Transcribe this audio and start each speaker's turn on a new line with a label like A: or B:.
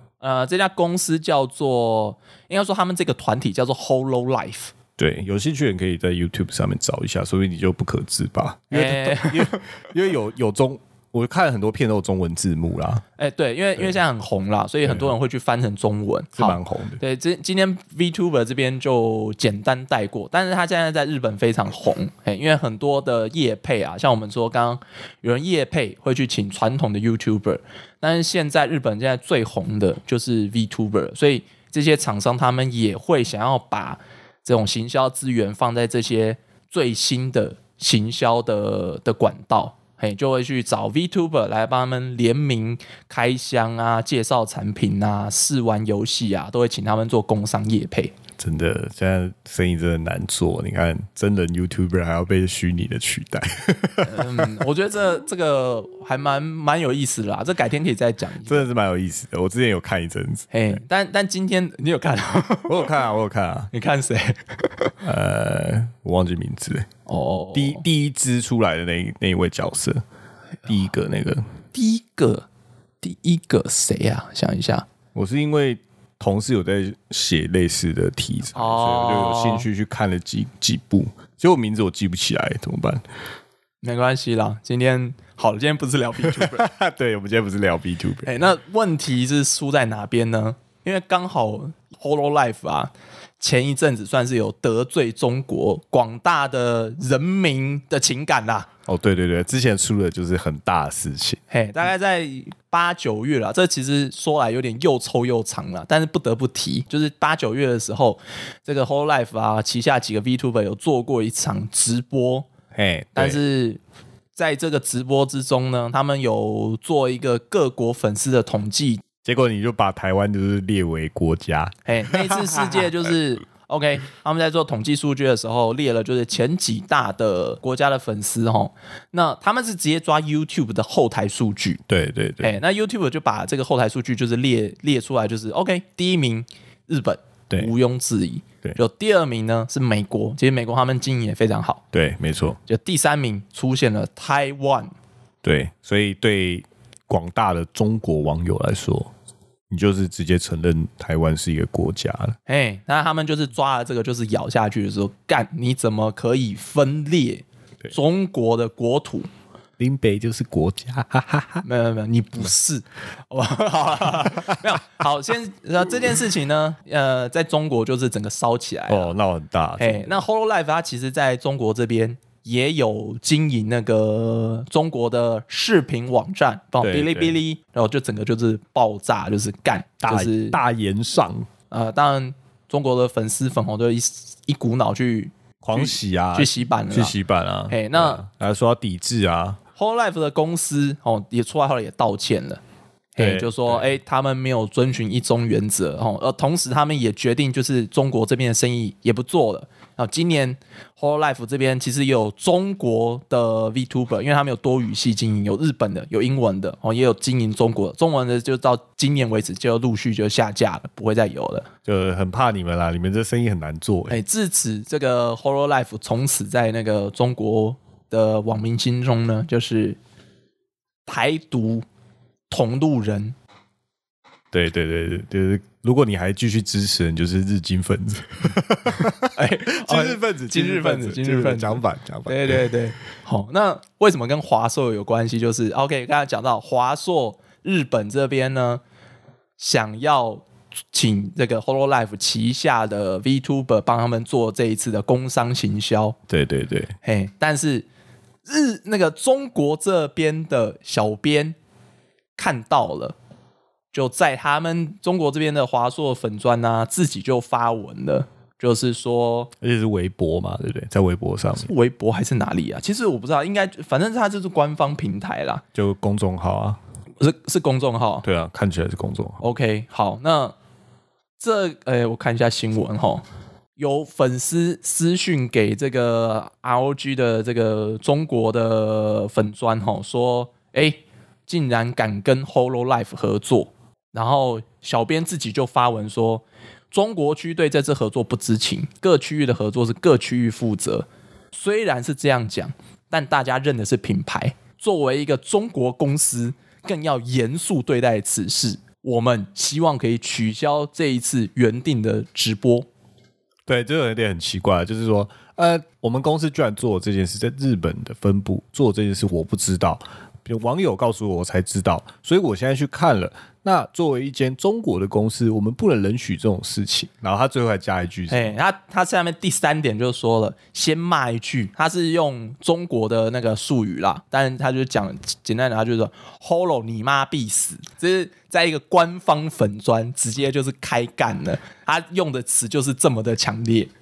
A: 呃，这家公司叫做，应该说他们这个团体叫做 Holo Life。
B: 对，有兴趣的人可以在 YouTube 上面找一下，说不定你就不可自拔，因为、
A: 哎
B: 因为因为有有中，我看很多片都有中文字幕啦，
A: 哎，对，因为因为现在很红啦，所以很多人会去翻成中文。
B: 是
A: 好
B: 蛮红的。
A: 对，今今天 VTuber 这边就简单带过，但是他现在在日本非常红，哎，因为很多的业配啊，像我们说刚刚有人业配会去请传统的 YouTuber，但是现在日本现在最红的就是 VTuber，所以这些厂商他们也会想要把这种行销资源放在这些最新的行销的的管道。嘿，就会去找 VTuber 来帮他们联名开箱啊，介绍产品啊，试玩游戏啊，都会请他们做工商业配。
B: 真的，现在生意真的难做。你看，真人 YouTuber 还要被虚拟的取代，
A: 嗯，我觉得这这个还蛮蛮有意思的啦，这改天可以再讲一下。
B: 真的是蛮有意思的。我之前有看一阵子，
A: 嘿，但但今天你有看？
B: 我有看啊，我有看啊，
A: 你看谁？
B: 呃，我忘记名字了。
A: 哦，
B: 第一第一支出来的那那一位角色，第一个那个，
A: 第一个第一个谁啊？想一下，
B: 我是因为同事有在写类似的题材，
A: 哦
B: 所以我就有兴趣去看了几几部。结果名字我记不起来，怎么办？
A: 没关系啦，今天好了，今天不是聊 VTuber。
B: 对，我们今天不是聊 B two B，
A: 哎、那问题是输在哪边呢？因为刚好 Holo Life 啊，前一阵子算是有得罪中国广大的人民的情感啊啦、
B: 哦，对对对，之前出的就是很大的事情，
A: 嘿，大概在八九月啦，这其实说来有点又臭又长了，但是不得不提，就是八九月的时候，这个 Whole Life 啊旗下几个 VTuber 有做过一场直播，
B: 嘿，
A: 但
B: 对
A: 是在这个直播之中呢，他们有做一个各国粉丝的统计，
B: 结果你就把台湾就是列为国家，
A: 嘿，那一次世界就是 OK，他们在做统计数据的时候列了就是前几大的国家的粉丝吼，那他们是直接抓 YouTube 的后台数据，
B: 对对对，
A: 哎、那 YouTube 就把这个后台数据就是列列出来，就是 OK，第一名日本，
B: 对
A: 毋庸置疑，
B: 对
A: 就第二名呢是美国，其实美国他们经营也非常好，
B: 对，没错，
A: 就第三名出现了台湾，
B: 对，所以对广大的中国网友来说，你就是直接承认台湾是一个国家了。
A: 哎，那他们就是抓了这个，就是咬下去的时候，干你怎么可以分裂
B: 对
A: 中国的国土？
B: 林北就是国家，哈哈哈。
A: 没有没有没有，你不是， 好吧？好了， 没有好，先呃这件事情呢，呃，在中国就是整个烧起来了，
B: 哦，闹很大，
A: 哎、那 Holo Life 它其实在中国这边也有经营那个中国的视频网站，哦，
B: 对
A: 哔哩
B: 对
A: 哔哩，然后就整个就是爆炸，就是干，
B: 大、
A: 就是
B: 大言上
A: 呃，当然中国的粉丝粉红就一一股脑去
B: 狂喜啊，
A: 去洗版了
B: 去
A: 啦。
B: 洗版啊，
A: 嘿那
B: 对啊然后说要抵制啊，
A: Whole Life 的公司哦也出来后来也道歉了。嘿，
B: 对
A: 就说哎、他们没有遵循一中原则哦，呃，同时他们也决定就是中国这边的生意也不做了。啊，今年 Whole Life 这边其实也有中国的 VTuber，因为他们有多语系经营，有日本的，有英文的，哦，也有经营中国的。中文的就到今年为止就陆续就下架了，不会再有了。
B: 就很怕你们啦，你们这生意很难做、欸。
A: 哎，至此这个 Horror Life 从此在那个中国的网民心中呢，就是台独同路人。
B: 对对对对，就是如果你还继续支持，你就是日金分子，
A: 哎，
B: 今日分子，
A: 今日分子，今日分子。
B: 讲反讲反。
A: 对对对，好，那为什么跟华硕有关系？就是 OK，刚才讲到华硕日本这边呢，想要请这个 Hololive 旗下的 VTuber 帮他们做这一次的工商行销，
B: 对对对，
A: 嘿，但是日那个中国这边的小编看到了，就在他们中国这边的华硕粉砖啊，自己就发文了，就是说
B: 而且是微博嘛，对不对？在微博上面
A: 微博还是哪里啊？其实我不知道，应该反正它就是官方平台啦，
B: 就公众号啊，
A: 是是公众号。
B: 对啊，看起来是公众号，
A: OK，好，那这诶、我看一下新闻哈。有粉丝私讯给这个 ROG 的这个中国的粉砖哈，说哎、诶竟然敢跟 Hololive 合作，然后小编自己就发文说，中国区对这次合作不知情，各区域的合作是各区域负责。虽然是这样讲，但大家认的是品牌。作为一个中国公司，更要严肃对待此事。我们希望可以取消这一次原定的直播。
B: 对，这有一点很奇怪，就是说，呃，我们公司居然做这件事，在日本的分部做这件事，我不知道，比如网友告诉我，我才知道，所以我现在去看了。那作为一间中国的公司，我们不能允许这种事情。然后他最后还加一句是，
A: 哎，他他下面第三点就说了，先骂一句，他是用中国的那个术语啦，但是他就讲简单的，他就说 “holo 你妈必死”，这是在一个官方粉砖直接就是开干了，他用的词就是这么的强烈。